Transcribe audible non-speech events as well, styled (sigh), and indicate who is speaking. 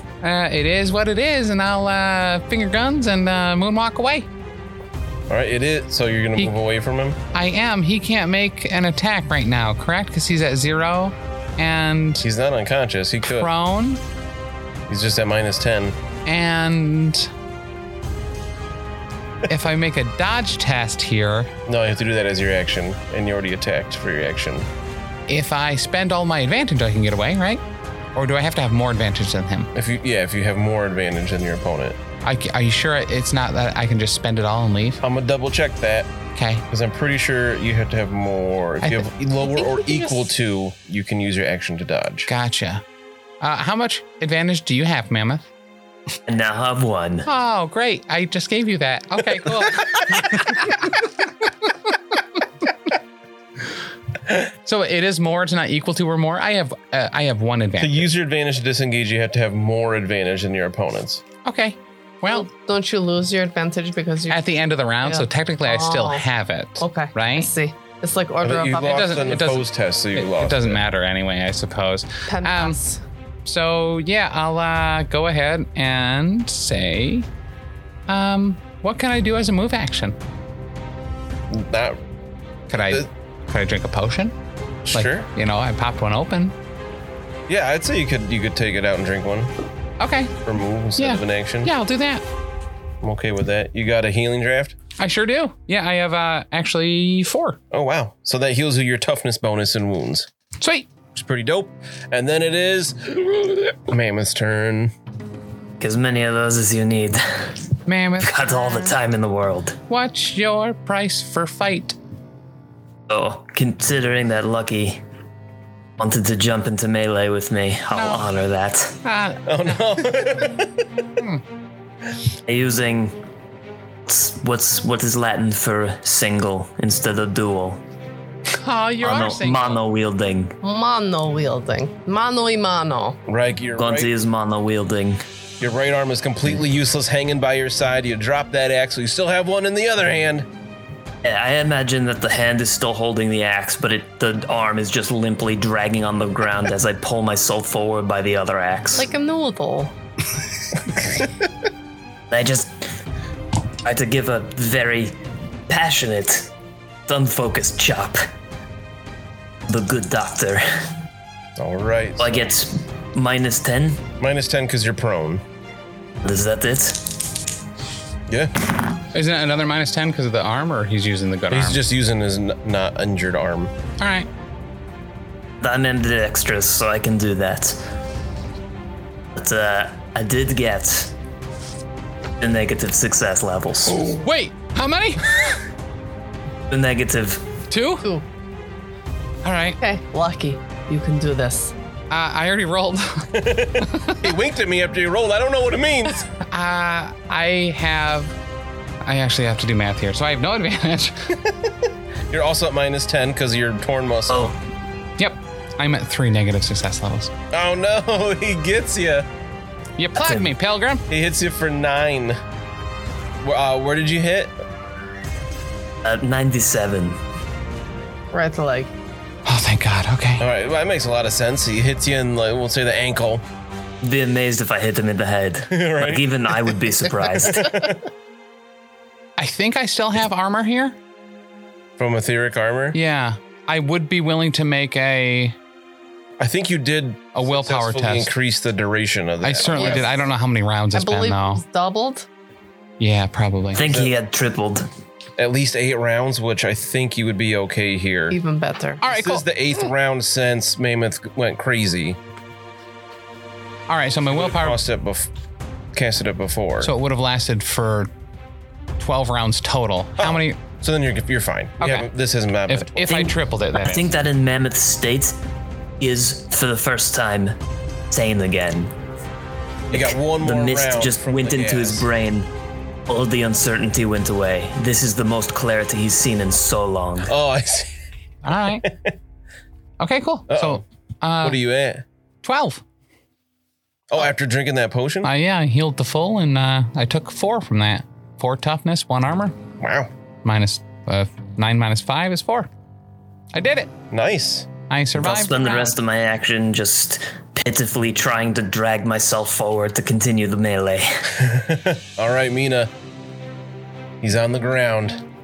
Speaker 1: uh, it is what it is, and I'll uh, finger guns and uh, moonwalk away.
Speaker 2: All right, it is. So you're gonna
Speaker 1: He-
Speaker 2: move away from him.
Speaker 1: I am. He can't make an attack right now, correct? Because he's at zero and
Speaker 2: He's not unconscious. He could.
Speaker 1: prone,
Speaker 2: He's just at minus ten.
Speaker 1: and if I make a dodge test here,
Speaker 2: No, you have to do that as your action, and you already attacked for your action.
Speaker 1: if I spend all my advantage, I can get away, right? Or do I have to have more advantage than him?
Speaker 2: If you, yeah, if you have more advantage than your opponent,
Speaker 1: I c are you sure it's not that I can just spend it all and leave?
Speaker 2: I'm gonna double check that
Speaker 1: Okay.
Speaker 2: because I'm pretty sure you have to have more. If
Speaker 1: I
Speaker 2: you
Speaker 1: thi-
Speaker 2: have lower
Speaker 3: think
Speaker 2: or
Speaker 3: we can
Speaker 2: equal
Speaker 3: just-
Speaker 2: to, you can use your action to dodge.
Speaker 1: Gotcha. Uh, how much advantage do you have, Mammoth?
Speaker 4: And now have one.
Speaker 1: Oh, great. I just gave you that. Okay, cool. (laughs) so it is more to not equal to or more. I have uh, I have one
Speaker 2: To
Speaker 1: advantage.
Speaker 2: use your advantage to disengage, you have to have more advantage than your opponents.
Speaker 1: okay. Well,
Speaker 3: don't you lose your advantage because you?
Speaker 1: at the end of the round, so
Speaker 3: Yeah.
Speaker 1: technically I still
Speaker 3: Oh.
Speaker 1: have it.
Speaker 3: okay, I
Speaker 1: Right?
Speaker 3: see. It's like order
Speaker 2: But
Speaker 3: of
Speaker 2: you lost
Speaker 1: doesn't-
Speaker 2: on the
Speaker 1: it doesn't-
Speaker 2: pose test, so you
Speaker 1: It, it
Speaker 2: lost.
Speaker 1: doesn't mapen anyway, I suppose.
Speaker 3: Pen
Speaker 1: um,
Speaker 3: pass.
Speaker 1: So yeah, I'll uh, go ahead and say, um, what can I do as a move action?
Speaker 2: Not
Speaker 1: Could I
Speaker 2: Uh,
Speaker 1: could I drink a potion? Like,
Speaker 2: sure.
Speaker 1: You know, I popped one open.
Speaker 2: Yeah, I'd say you could you could take it out and drink one
Speaker 1: Okay.
Speaker 2: or move instead
Speaker 1: Yeah.
Speaker 2: of an action.
Speaker 1: Yeah, I'll do that.
Speaker 2: I'm okay with that. You got a healing draft.
Speaker 1: I sure do. Yeah, I have uh, actually four.
Speaker 2: Oh wow! So that heals you your toughness bonus and wounds.
Speaker 1: Sweet.
Speaker 2: It's pretty dope. And then it is Mammoth's turn.
Speaker 4: As many of those as you need. (laughs)
Speaker 1: Mammoth,
Speaker 4: Got all the time in the world.
Speaker 1: what's your price for fight?
Speaker 4: Oh, considering that Lucky wanted to jump into melee with me, I'll
Speaker 1: No.
Speaker 4: honor that.
Speaker 1: Uh,
Speaker 2: Oh no!
Speaker 4: Using s- what's what is Latin for single instead of dual.
Speaker 1: oh, you're
Speaker 4: Mono,
Speaker 1: arcing.
Speaker 4: mono wielding.
Speaker 3: Mono wielding. Mono y mano.
Speaker 2: Right, your
Speaker 4: Going to
Speaker 2: right,
Speaker 4: use mono wielding.
Speaker 2: your right arm is completely useless, hanging by your side. You drop that axe, so you still have one in the other hand.
Speaker 4: I imagine that the hand is still holding the axe, but it, the arm is just limply dragging on the ground as I pull myself forward by the other axe.
Speaker 3: Like a noodle.
Speaker 4: I just try to give a very passionate, unfocused chop. The good doctor.
Speaker 2: All right,
Speaker 4: I get minus 10.
Speaker 2: minus ten because you're prone.
Speaker 4: Is that it?
Speaker 2: Yeah,
Speaker 1: Isn't it another minus 10 because of the arm, or he's using the good
Speaker 2: he's
Speaker 1: arm?
Speaker 2: just using his n- not injured arm.
Speaker 1: All right.
Speaker 4: I'm ambidextrous, so I can do that. But uh, I did get the negative success levels.
Speaker 1: Wait, how many? (laughs)
Speaker 4: The negative.
Speaker 1: Two?
Speaker 3: Two.
Speaker 1: All right.
Speaker 3: Okay, lucky. You can do this.
Speaker 1: Uh, I already rolled. (laughs) uh,
Speaker 2: He winked at me after he rolled. I don't know what it means.
Speaker 1: I have. I actually have to do math here, so I have no (laughs) advantage.
Speaker 2: You're also at minus ten because of your torn muscle.
Speaker 4: Oh,
Speaker 1: yep. I'm at three negative success levels.
Speaker 2: Oh no, (laughs) he gets you.
Speaker 1: You plugged
Speaker 4: a-
Speaker 1: me, Pilgrim.
Speaker 2: He hits you for nine. Where, uh, where did you hit?
Speaker 4: uh, 97.
Speaker 3: Right to leg.
Speaker 1: Oh, thank God. Okay.
Speaker 2: All right, well, that makes a lot of sense. He hits you in, like, we'll say the ankle.
Speaker 4: Be amazed if I hit him in the head. Like, even I would be surprised.
Speaker 1: I think I still have armor here.
Speaker 2: From etheric armor?
Speaker 1: Yeah. I would be willing to make a
Speaker 2: I think you did
Speaker 1: a willpower
Speaker 2: successfully
Speaker 1: test.
Speaker 2: increase the duration of that.
Speaker 1: I certainly
Speaker 3: Yes.
Speaker 1: did. I don't know how many rounds
Speaker 3: I
Speaker 1: it's been
Speaker 3: believe
Speaker 1: though.
Speaker 3: it's doubled.
Speaker 1: Yeah, probably.
Speaker 4: I think he had tripled.
Speaker 2: At least eight rounds, which I think you would be okay here.
Speaker 3: Even better.
Speaker 1: All right,
Speaker 2: This
Speaker 1: cool.
Speaker 2: is the eighth round since Mammoth went crazy.
Speaker 1: All right, so my willpower.
Speaker 2: Crossed it bef- cast it up before.
Speaker 1: So
Speaker 2: So,
Speaker 1: it would have lasted for twelve rounds total.
Speaker 2: Oh.
Speaker 1: How many?
Speaker 2: then you're you're fine. You
Speaker 1: Okay.
Speaker 2: haven't- this hasn't happened.
Speaker 1: If if I
Speaker 4: think-
Speaker 1: tripled it,
Speaker 4: I
Speaker 1: then
Speaker 4: think that in Mammoth State is for the first time sane again.
Speaker 2: you got one more
Speaker 4: The mist
Speaker 2: round
Speaker 4: just
Speaker 2: from
Speaker 4: went
Speaker 2: the
Speaker 4: into his
Speaker 2: gas.
Speaker 4: brain. All the uncertainty went away. This is the most clarity he's seen in so long.
Speaker 2: (laughs) Oh, I see.
Speaker 1: All right.
Speaker 3: (laughs)
Speaker 1: Okay, cool. So Uh,
Speaker 2: what are you at?
Speaker 1: twelve.
Speaker 2: Oh, after drinking that potion?
Speaker 1: Uh, yeah, I healed the full, and uh, I took four from that. Four toughness, one armor,
Speaker 2: wow.
Speaker 1: minus uh, nine minus five is four. I did it.
Speaker 2: Nice.
Speaker 1: I
Speaker 4: I'll
Speaker 1: survived.
Speaker 4: spend the
Speaker 1: round.
Speaker 4: rest of my action just pitifully trying to drag myself forward to continue the melee. (laughs)
Speaker 2: All right, Mina. He's on the ground.